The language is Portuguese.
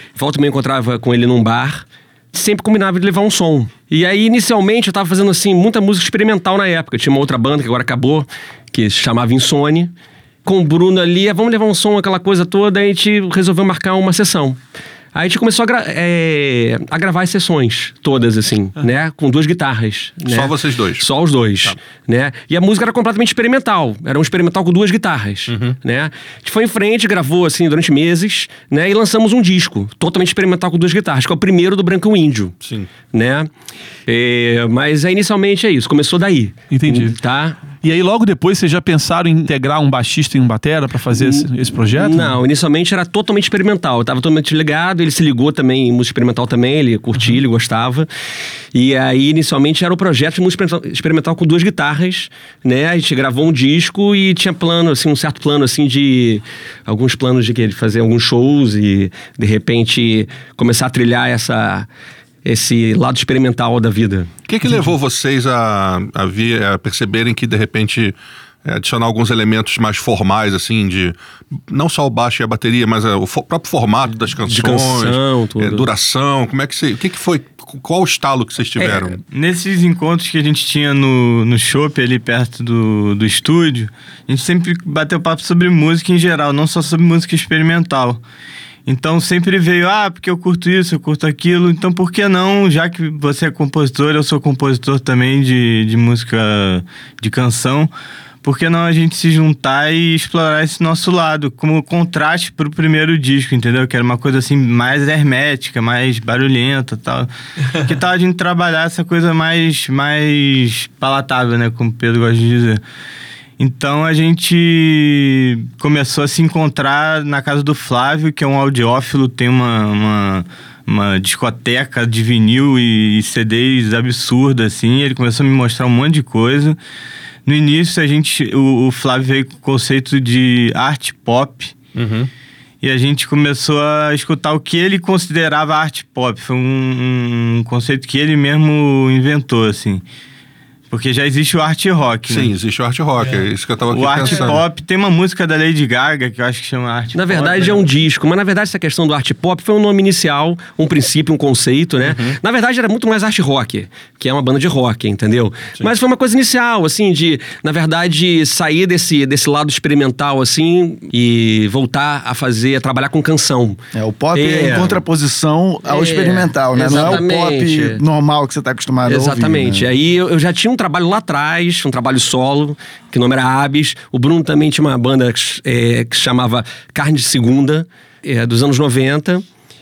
Volta e eu encontrava com ele num bar. Sempre combinava de levar um som. E aí, inicialmente, eu tava fazendo, assim, muita música experimental na época. Tinha uma outra banda que agora acabou, que se chamava Insone. Com o Bruno ali, "Ah, vamos levar um som, aquela coisa toda. A gente resolveu marcar uma sessão. Aí a gente começou a, gra- é, a gravar as sessões todas, assim, né? Com duas guitarras. né? Só vocês dois. Tá. Só os dois, né? E a música era completamente experimental. Era um experimental com duas guitarras, Uhum. né? A gente foi em frente, gravou, assim, durante meses, né? E lançamos um disco totalmente experimental com duas guitarras, que é o primeiro do Branco Índio. Sim. Né? É, mas é, inicialmente é isso, começou daí. Entendi. Tá? E aí logo depois vocês já pensaram em integrar um baixista e um batera pra fazer esse, esse projeto? Não, inicialmente era totalmente experimental. Eu tava totalmente ligado, ele se ligou também em música experimental também, ele curtia, ele gostava. E aí, inicialmente, era o projeto de música experimental- experimental com duas guitarras, né? A gente gravou um disco e tinha plano, assim, um certo plano, assim, de... Alguns planos de que ele fazer alguns shows e, de repente, começar a trilhar essa... Esse lado experimental da vida. O que, que levou vocês a, a, vir, a perceberem que, de repente, é, adicionar alguns elementos mais formais, assim, de não só o baixo e a bateria, mas é, o fo- próprio formato das canções, canção, tudo. é, duração, como é que você... O que, que foi... Qual o estalo que vocês tiveram? Nesses encontros que a gente tinha no, no shopping ali perto do, do estúdio, a gente sempre bateu papo sobre música em geral, não só sobre música experimental. Então sempre veio, ah, porque eu curto isso, eu curto aquilo, então por que não, já que você é compositor, eu sou compositor também de, de música de canção, por que não a gente se juntar e explorar esse nosso lado, como contraste pro primeiro disco, entendeu? Que era uma coisa assim mais hermética, mais barulhenta tal. Que tal a gente trabalhar essa coisa mais, mais palatável, né? Como o Pedro gosta de dizer. Então a gente começou a se encontrar na casa do Flávio, que é um audiófilo, tem uma, uma, uma discoteca de vinil e, e CDs absurda, assim. Ele começou a me mostrar um monte de coisa. No início, a gente, o, o Flávio veio com o conceito de arte pop. E a gente começou a escutar o que ele considerava arte pop. Foi um, um conceito que ele mesmo inventou, assim. Porque já existe o art rock, né? Sim, existe o art rock, é, isso que eu tava aqui O art pensando. pop tem uma música da Lady Gaga que eu acho que chama art Na pop. verdade é um disco, mas na verdade essa questão do art pop foi um nome inicial, um princípio, um conceito, né? Na verdade era muito mais art rock, que é uma banda de rock, entendeu? Mas foi uma coisa inicial, assim, de, na verdade, sair desse, desse lado experimental, assim, e voltar a fazer, a trabalhar com canção. É, o pop é, É. em contraposição ao É, experimental, né? Não é o exatamente. pop normal que você tá acostumado Exatamente. a ouvir. né? Aí eu, eu já tinha um trabalho lá atrás, um trabalho solo, que o nome era Abis. O Bruno também tinha uma banda que, se- é, que chamava Carne de Segunda, é, dos anos 90.